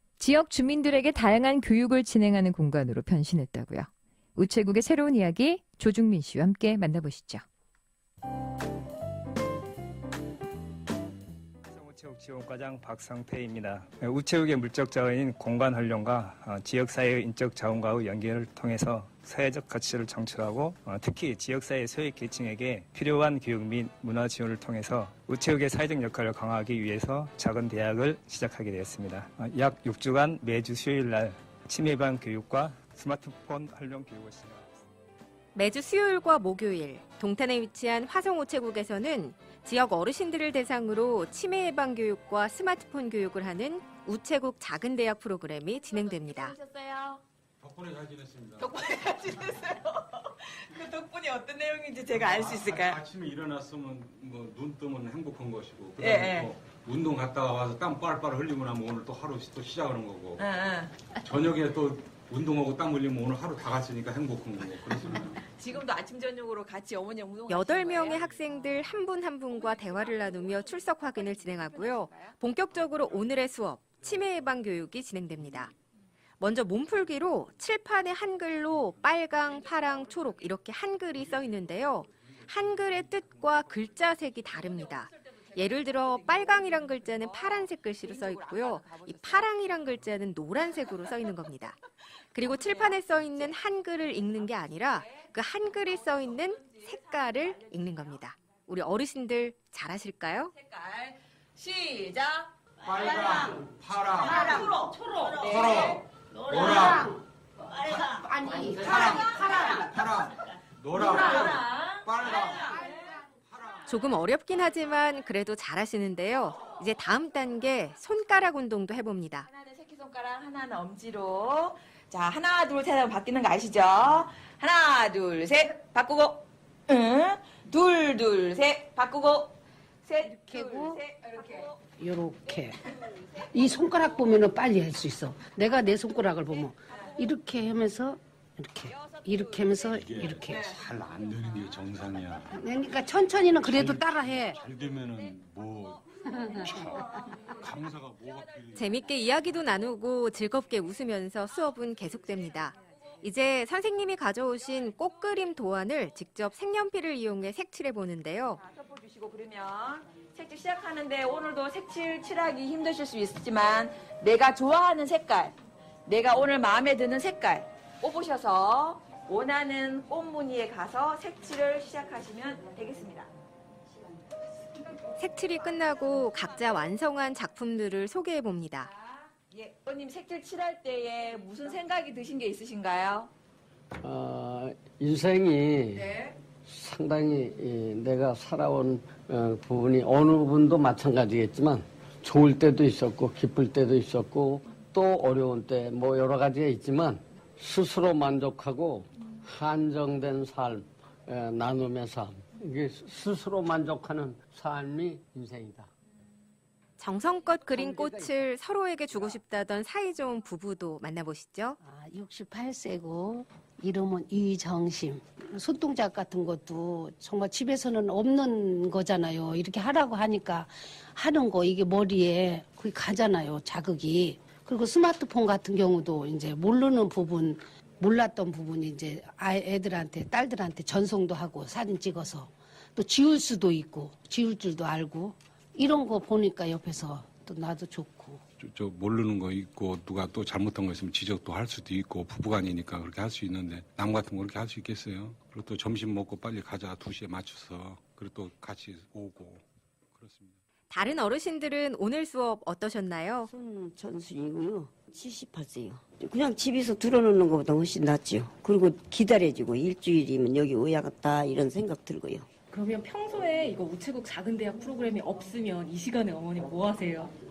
지역 주민들에게 다양한 교육을 진행하는 공간으로 변신했다고요. 우체국의 새로운 이야기 조중민 씨와 함께 만나보시죠. 지원과장 박성태입니다. 우체국의 물적 자원인 공간 활용과 어, 지역사회의 인적 자원과의 연계를 통해서 사회적 가치를 창출하고 어, 특히 지역사회 소외 계층에게 필요한 교육 및 문화 지원을 통해서 우체국의 사회적 역할을 강화하기 위해서 작은 대학을 시작하게 되었습니다. 어, 약 6주간 매주 수요일 날 치매 예방 교육과 스마트폰 활용 교육을 시작합니다. 매주 수요일과 목요일 동탄에 위치한 화성우체국에서는 지역 어르신들을 대상으로 치매 예방 교육과 스마트폰 교육을 하는 우체국 작은 대학 프로그램이 진행됩니다. 덕분에 잘 지냈습니다. 덕분에 잘 지냈어요. 그 덕분에 어떤 내용인지 제가 알 수 있을까요? 아, 아침에 일어났으면 뭐 눈 뜨면 행복한 것이고 예, 그다음에 예. 또 운동 갔다가 와서 땀 빨빨 흘리고 나면 오늘 또 하루 또 시작하는 거고 응, 응. 저녁에 또 운동하고 땀 흘리면 오늘 하루 다 갔으니까 행복한 거고 그렇습니다. 지금도 아침 저녁으로 같이 어머니 운동. 여덟 명의 학생들 한 분 한 분과 대화를 나누며 출석 확인을 진행하고요. 본격적으로 오늘의 수업 치매 예방 교육이 진행됩니다. 먼저 몸풀기로 칠판에 한글로 빨강, 파랑, 초록 이렇게 한글이 써 있는데요. 한글의 뜻과 글자 색이 다릅니다. 예를 들어 빨강이란 글자는 파란색 글씨로 써 있고요. 이 파랑이란 글자는 노란색으로 써 있는 겁니다. 그리고 칠판에 써 있는 한글을 읽는 게 아니라 그 한글이 써 있는 색깔을 읽는 겁니다. 우리 어르신들 잘하실까요? 색깔. 시작. 빨강, 파랑, 파랑, 초록, 초록, 초록, 노랑, 아니 파랑, 파랑, 노랑, 파랑, 빨강. 조금 어렵긴 하지만 그래도 잘하시는데요. 이제 다음 단계 손가락 운동도 해봅니다. 하나는 새끼손가락, 하나는 엄지로. 자, 하나, 둘, 셋 하면 바뀌는 거 아시죠? 하나, 둘, 셋, 바꾸고. 응. 둘, 둘, 셋, 바꾸고. 셋, 이렇게 둘, 하고. 셋, 이렇게. 요렇게 이 손가락 보면은 빨리 할 수 있어. 내가 내 손가락을 보면 이렇게 하면서 이렇게 이렇게 하면서 이렇게. 잘 안 되는 게 정상이야. 그러니까 천천히는 그래도 따라해. 잘 되면은 뭐 참, 강사가 뭐가 필요해. 재밌게 이야기도 나누고 즐겁게 웃으면서 수업은 계속됩니다. 이제 선생님이 가져오신 꽃그림 도안을 직접 색연필을 이용해 색칠해 보는데요. 자, 덮어 주시고 그러면 색칠 시작하는데 오늘도 색칠 칠하기 힘드실 수 있지만 내가 좋아하는 색깔, 내가 오늘 마음에 드는 색깔 뽑으셔서 원하는 꽃 무늬에 가서 색칠을 시작하시면 되겠습니다. 색칠이 끝나고 각자 완성한 작품들을 소개해 봅니다. 예, 어님 색칠 칠할 때에 무슨 생각이 드신 게 있으신가요? 어, 인생이 네. 상당히 이, 내가 살아온 어, 부분이 어느 분도 마찬가지겠지만 좋을 때도 있었고 기쁠 때도 있었고 또 어려운 때 뭐 여러 가지가 있지만 스스로 만족하고 한정된 삶, 에, 나눔의 삶 이게 스스로 만족하는 삶이 인생이다. 정성껏 그린 꽃을 서로에게 주고 싶다던 사이좋은 부부도 만나보시죠. 아, 68세고 이름은 이정심. 손동작 같은 것도 정말 집에서는 없는 거잖아요. 이렇게 하라고 하니까 하는 거 이게 머리에 그게 가잖아요. 자극이. 그리고 스마트폰 같은 경우도 이제 모르는 부분 몰랐던 부분이 이제 애들한테 딸들한테 전송도 하고 사진 찍어서 또 지울 수도 있고 지울 줄도 알고 이런 거 보니까 옆에서 또 나도 좋고. 저, 저 모르는 거 있고 누가 또 잘못한 거 있으면 지적도 할 수도 있고 부부간이니까 그렇게 할 수 있는데 남 같은 거 그렇게 할 수 있겠어요? 그리고 또 점심 먹고 빨리 가자 2시에 맞춰서. 그리고 또 같이 오고 다. 다른 어르신들은 오늘 수업 어떠셨나요? 저는 전순이고요. 78세요. 그냥 집에서 들어놓는 것보다 훨씬 낫죠. 그리고 기다려지고 일주일이면 여기 오야겠다 이런 생각 들고요. 그러면 평소에 이거 우체국 작은 대학 프로그램이 없으면 이 시간에 어머니 뭐 하세요?